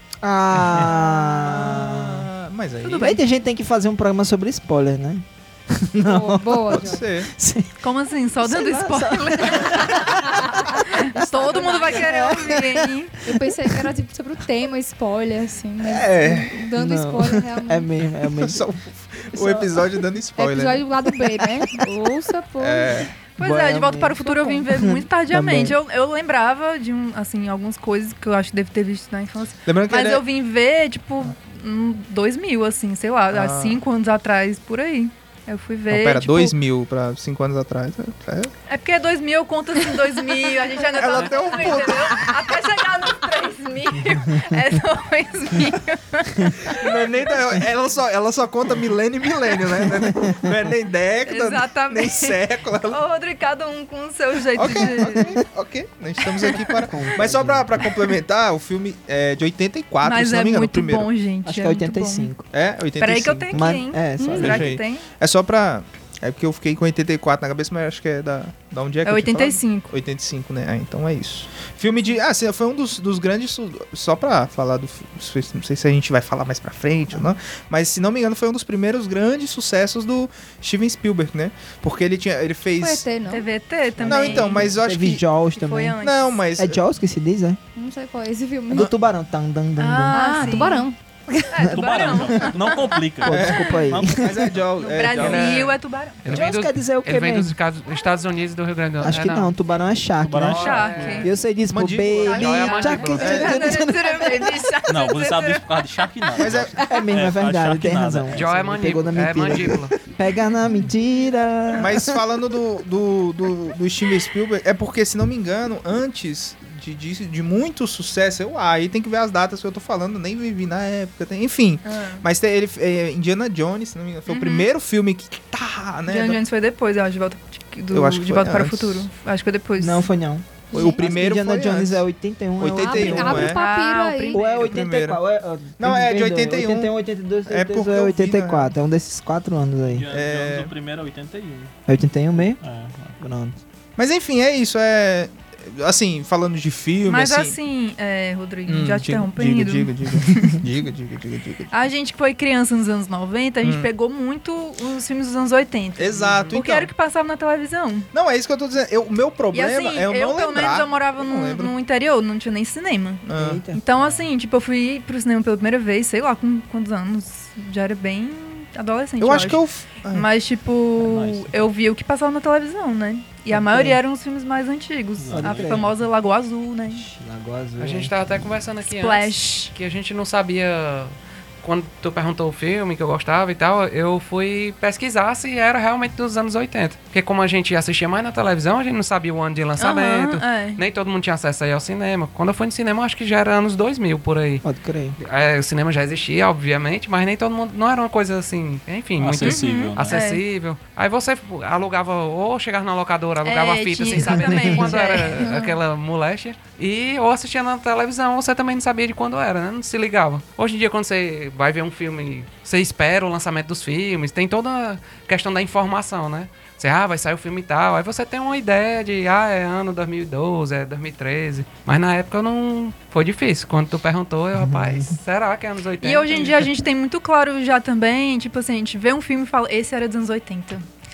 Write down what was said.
Ah. Ah, mas aí Tudo bem. Aí tem gente que tem que fazer um programa sobre spoiler, né? Boa, boa, pode João. ser. Como assim? Só Sei dando lá, spoiler? Todo mundo vai querer ouvir, hein? Eu pensei que era tipo sobre o tema, spoiler, assim, né? É, Dando não. spoiler realmente. É mesmo, é mesmo. só o- o episódio dando É spoiler. episódio do lado B, né? Ouça, pô. É, Pois Boa, é, de volta amei. para o futuro eu vim ver muito tardiamente. Eu, eu lembrava de um, assim, algumas coisas que eu acho que devo ter visto na infância. lembrando que Mas ele é- eu vim ver, tipo, em 2000, assim, sei lá, há Ah. cinco anos atrás, por aí. Eu fui ver. Não, pera, tipo, 2000 pra 5 anos atrás. É, É porque 2000 eu conto assim, 2000, a gente ainda tá Ela no tem um futuro, ponto. entendeu? Até chegar nos 3000, é 2000. Não é nem da- ela, só, ela só conta milênio e milênio, né? Não é nem, não é nem década, Exatamente. nem século. Ela- Ô, Rodrigo, cada um com o seu jeito Ok, de... ok, ok. Nós estamos aqui para. Mas só pra, pra complementar, o filme é de 84, Mas se não é me engano, o muito primeiro. bom, gente. Acho que é muito bom. 85. É, 85. Peraí que eu tenho aqui, Mas, hein? é, só. Hum, será Veja aí. que tem? É só pra. É porque eu fiquei com 84 na cabeça, mas acho que é da, da onde é que É eu tinha falado? 85. 85, né? Ah, então é isso. Filme de. Ah, sim, foi um dos, dos grandes. su- Só pra falar do. fi- Não sei se a gente vai falar mais pra frente ou não. Mas se não me engano, foi um dos primeiros grandes sucessos do Steven Spielberg, né? Porque ele tinha. Ele Não fez. foi ET, não. TVT também. Não, então, mas eu acho Teve que. Jaws Que foi também. antes. Não, mas. É Jaws que se diz, é? Não sei qual é esse É filme. do tubarão. Tan, dan, dan, dan. Ah, sim. Tubarão. É, tubarão. Tubarão, João. Não complica. Pô, desculpa aí. Vamos- Mas é Jaws. No é Brasil Jaws. é tubarão. Ele vem, Jaws dos, quer dizer o ele vem que dos mesmo? Estados- Estados Unidos e do Rio Grande do Norte. Acho que É, não. Tubarão é shark, Tubarão né? é Shark. E eu sei disso, pô. Baby Mandíbula. Jaws é a shark. mandíbula. é Não, você sabe disso por causa de Sharknado. Mas é- É mesmo, é, É, verdade. Sharknado, Tem razão. é. Jaws é Você me Pegou mandíbula. na É mentira. mandíbula. Pega na mentira. Mas falando do, do, do, do Steven Spielberg, é porque, se não me engano, antes de, de, de muito sucesso, eu, ah, aí tem que ver as datas que eu tô falando, nem vivi na época, tem- enfim. Ah. Mas tem, ele, é, Indiana Jones, se não me engano, foi o primeiro filme que tá, né? Uhum. Indiana do- Jones foi depois, eu acho, de volta, do, Eu acho que de foi volta para o antes. futuro. Acho que foi depois. Não foi não. foi o primeiro Indiana foi Jones antes. é 81. é 81, Abre, abre é. o papiro Ah, o aí. primeiro. Ou é o primeiro. 84? ou é- ó, Não, é de perdoe, 81. 81, 82, É 82 porque é eu vi, né? 84. É um desses quatro anos aí. Indiana É. Jones, o primeiro é 81. É 81 mesmo? É. Pronto. Mas enfim, é isso. É. Assim, falando de filme. Mas assim, assim, é, Rodrigo, Hum, já te diga- interrompendo. Diga, diga, diga. diga, diga, diga, diga. A gente que foi criança nos anos 90, a gente Hum. pegou muito os filmes dos anos 80. Exato, Porque então. era o que passava na televisão. Não, é isso que eu tô dizendo. Eu- o meu E problema assim, é eu, eu não pelo menos eu lembrar. morava não no, lembro. no interior, não tinha nem cinema. Ah, Eita. Então, assim, tipo, eu fui pro cinema pela primeira vez, sei lá com quantos anos. Já era bem adolescente. eu acho que eu. Ah. Mas, tipo, É nóis. eu vi o que passava na televisão, né? E a maioria eram os filmes mais antigos. Pode a crer. famosa Lagoa Azul, né? Lagoa Azul. A gente tava até conversando aqui antes. Splash. que a gente não sabia. Quando tu perguntou o filme que eu gostava e tal, eu fui pesquisar se era realmente dos anos 80. Porque como a gente assistia mais na televisão, a gente não sabia o ano de lançamento. Aham, é. Nem todo mundo tinha acesso aí ao cinema. Quando eu fui no cinema, eu acho que já era anos 2000 por aí. Pode crer. É, o cinema já existia, obviamente, mas nem todo mundo. Não era uma coisa assim, enfim, muito Acessível, né? acessível. Aí você alugava, ou chegava na locadora, alugava É, a fita tinha, sem saber nem exatamente, quando é. era aquela moléstia. E ou assistia na televisão, você também não sabia de quando era, né? Não se ligava. Hoje em dia, quando você vai ver um filme, você espera o lançamento dos filmes, tem toda a questão da informação, né? Você, ah, vai sair o filme e tal. Aí você tem uma ideia de, ah, é ano 2012, é 2013. Mas na época eu não. Foi difícil. Quando tu perguntou, eu, rapaz, Uhum. será que é anos 80? E hoje em dia a gente tem muito claro já também, tipo assim, a gente vê um filme e fala, esse era dos anos 80,